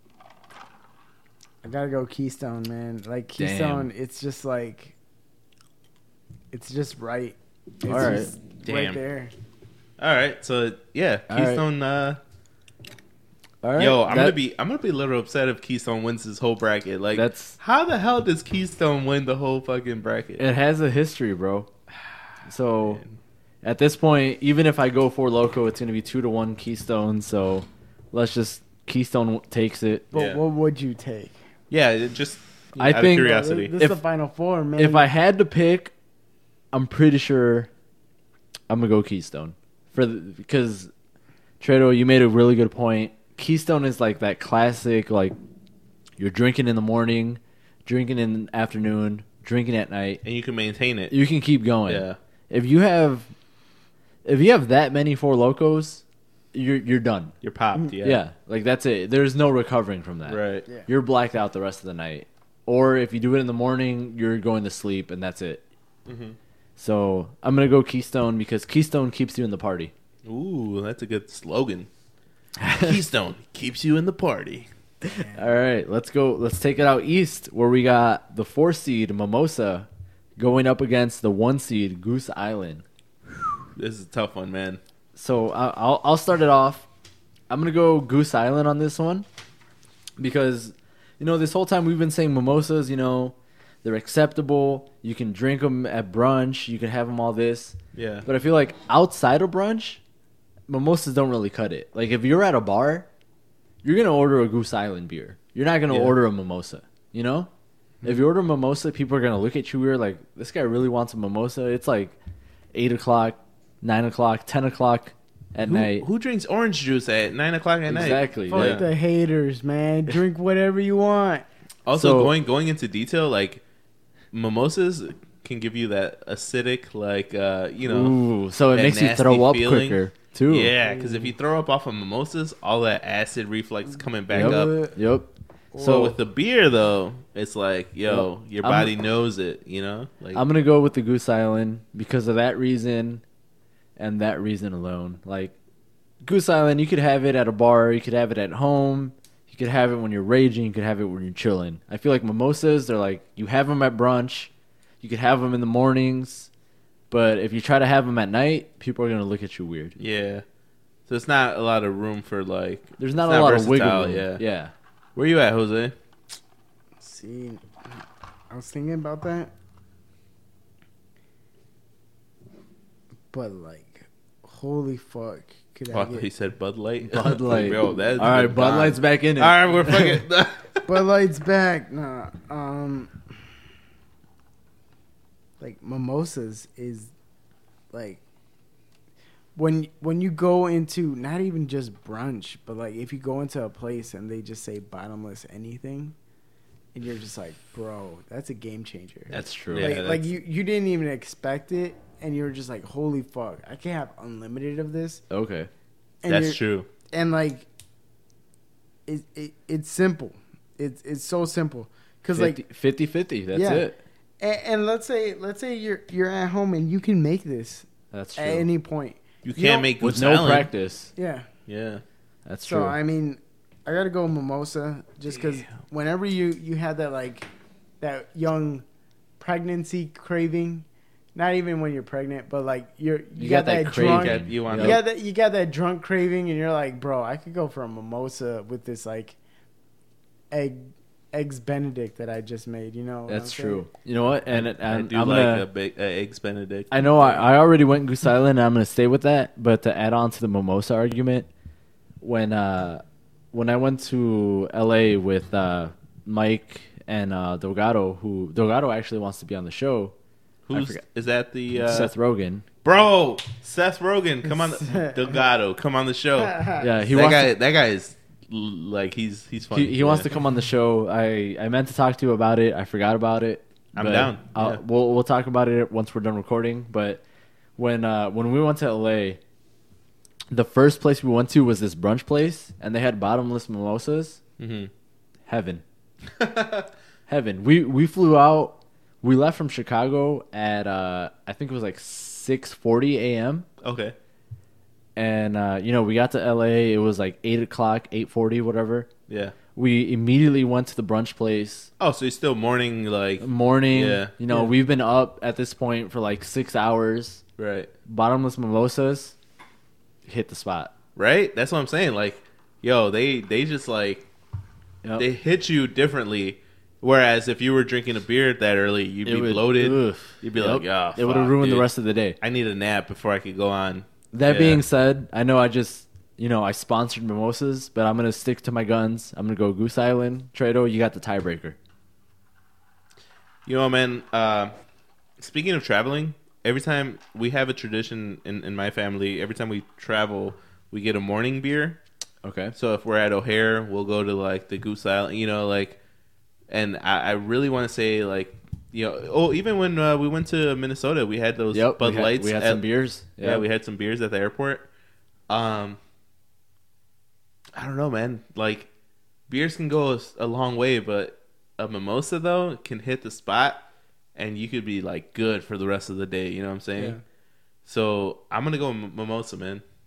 I gotta go Keystone, man. Like Damn. Keystone, it's just like It's just right. It's All right. just Damn. right there. All right, so yeah, All right. Keystone. Uh, All right. Yo, I'm that- gonna be I'm gonna be a little upset if Keystone wins this whole bracket. Like, That's- how the hell does Keystone win the whole fucking bracket? It has a history, bro. So at this point, even if I go for Loco, it's going to be two to one Keystone. So let's just Keystone w- takes it. But Yeah. what would you take? yeah, it just I out of think- curiosity. This is the If- final four, man. If I had to pick, I'm pretty sure I'm gonna go Keystone for the, because Trado, you made a really good point. Keystone is like that classic, like you're drinking in the morning, drinking in the afternoon, drinking at night. and you can maintain it. You can keep going. yeah, If you have, if you have that many four locos, you're you're done. you're popped. Yeah, Yeah. like that's it. There's no recovering from that. right. Yeah. You're blacked out the rest of the night, or if you do it in the morning, you're going to sleep and that's it. Mm-hmm. So I'm gonna go Keystone because Keystone keeps you in the party. Ooh, that's a good slogan. Keystone keeps you in the party. All right, let's go. Let's take it out east where we got the four seed Mimosa going up against the one seed Goose Island. This is a tough one, man. so I- I'll I'll start it off. I'm gonna go Goose Island on this one because you know this whole time we've been saying mimosas. You know they're acceptable. You can drink them at brunch. You can have them all this. Yeah, But I feel like outside of brunch, mimosas don't really cut it. Like if you're at a bar, you're gonna order a Goose Island beer. You're not gonna Yeah. Hmm. order a mimosa. You know, if you order a mimosa, people are gonna look at you weird. Like this guy really wants a mimosa. It's like eight o'clock, nine o'clock, ten o'clock at who, night. who drinks orange juice at nine o'clock at night? Exactly, Fuck Fuck yeah. the haters, man. Drink whatever you want. Also, So- going going into detail, like mimosas can give you that acidic, like uh, you know, Ooh, so it that makes you nasty throw up feeling. quicker too. Yeah, because if you throw up off of mimosas, all that acid reflex coming back Yep. up. Yep. So So with the beer though, it's like, yo, your I'm- body knows it, you know? Like I'm gonna go with the Goose Island because of that reason, and that reason alone. Like Goose Island, you could have it at a bar, you could have it at home, you could have it when you're raging, you could have it when you're chilling. I feel like mimosas, they're like you have them at brunch, you could have them in the mornings, but if you try to have them at night, people are gonna look at you weird. Yeah. So it's not a lot of room for like There's not it's a lot of wiggle versatile, room. Yeah. yeah. Where you at, Jose? See, I was thinking about that, but like, holy fuck, could I Oh, I thought get he said Bud Light. Bud Light. Bro, that's All right, Bud Light's back in it. All right, we're fucking Bud Light's back. Nah, um, like mimosas is like when when you go into not even just brunch, but like if you go into a place and they just say bottomless anything, and you're just like, bro, that's a game changer. That's true. Yeah. like, like that's- you you didn't even expect it, and you were just like, holy fuck, I can't have unlimited of this. Okay. And That's you're- true. and like it, it it's simple it's it's so simple because like 50 50. That's Yeah. it. and, and let's say let's say you're you're at home and you can make this That's true. at any point You don't- can't make With Goose no Island. practice. yeah Yeah. That's so true. i mean i gotta go mimosa just because Damn. whenever you you had that like that young pregnancy craving not even when you're pregnant but like you're you, got, that, craving. drunk You got- you want You got that you got that drunk craving and you're like, bro, I could go for a mimosa with this like egg eggs benedict that I just made, you know. what That's I'm saying? true. You know what? And, and I I'm do like gonna- a big uh, eggs benedict. I know I, I already went Goose Island and I'm gonna stay with that, but to add on to the mimosa argument, when uh when I went to LA with uh Mike and uh Delgado, who Delgado actually wants to be on the show, Who's forget. is that the uh, Seth Rogen. Bro, Seth Rogen, come on, the, Delgado, come on the show. Yeah, he that wants guy, to, that guy is l- like he's he's funny. he, he wants Yeah. to come on the show. I I meant to talk to you about it. I forgot about it. I'm but down. I'll- Yeah. We'll we'll talk about it once we're done recording. But when uh, when we went to LA, the first place we went to was this brunch place, and they had bottomless mimosas. Mm-hmm. Heaven, heaven. We we flew out. We left from Chicago at uh, I think it was like six forty a.m. Okay. And uh, you know we got to LA. It was like eight o'clock, eight forty, whatever. Yeah. We immediately went to the brunch place. Oh, so he's still mourning, like Um, Morning. Yeah. You know, Yeah. we've been up at this point for like six hours. right, Bottomless mimosas hit the spot. right. That's what I'm saying. Like, yo, they they just like Yep. they hit you differently. Whereas if you were drinking a beer that early, you'd It be would- bloated. oof. You'd be Yep. like, oh, it would have ruined the rest. rest of the day. I need a nap before I could go on. That Yeah. being said, I know I just you know I sponsored mimosas, but I'm gonna stick to my guns. I'm gonna go Goose Island. Trado, you got the tiebreaker. You know, man. Uh, speaking of traveling, every time we have a tradition in, in my family, every time we travel, we get a morning beer. Okay. So if we're at O'Hare, we'll go to like the Goose Island. You know, like, and I, I really want to say like, you know, oh, even when uh, we went to Minnesota, we had those Yep. Bud we had, Lights. We had at- some beers. Yeah. we had some beers at the airport. Um, I don't know, man. Like, beers can go a, s- a long way, but a mimosa though can hit the spot, and you could be like good for the rest of the day. You know what I'm saying? Yeah. So I'm gonna go m- mimosa, man.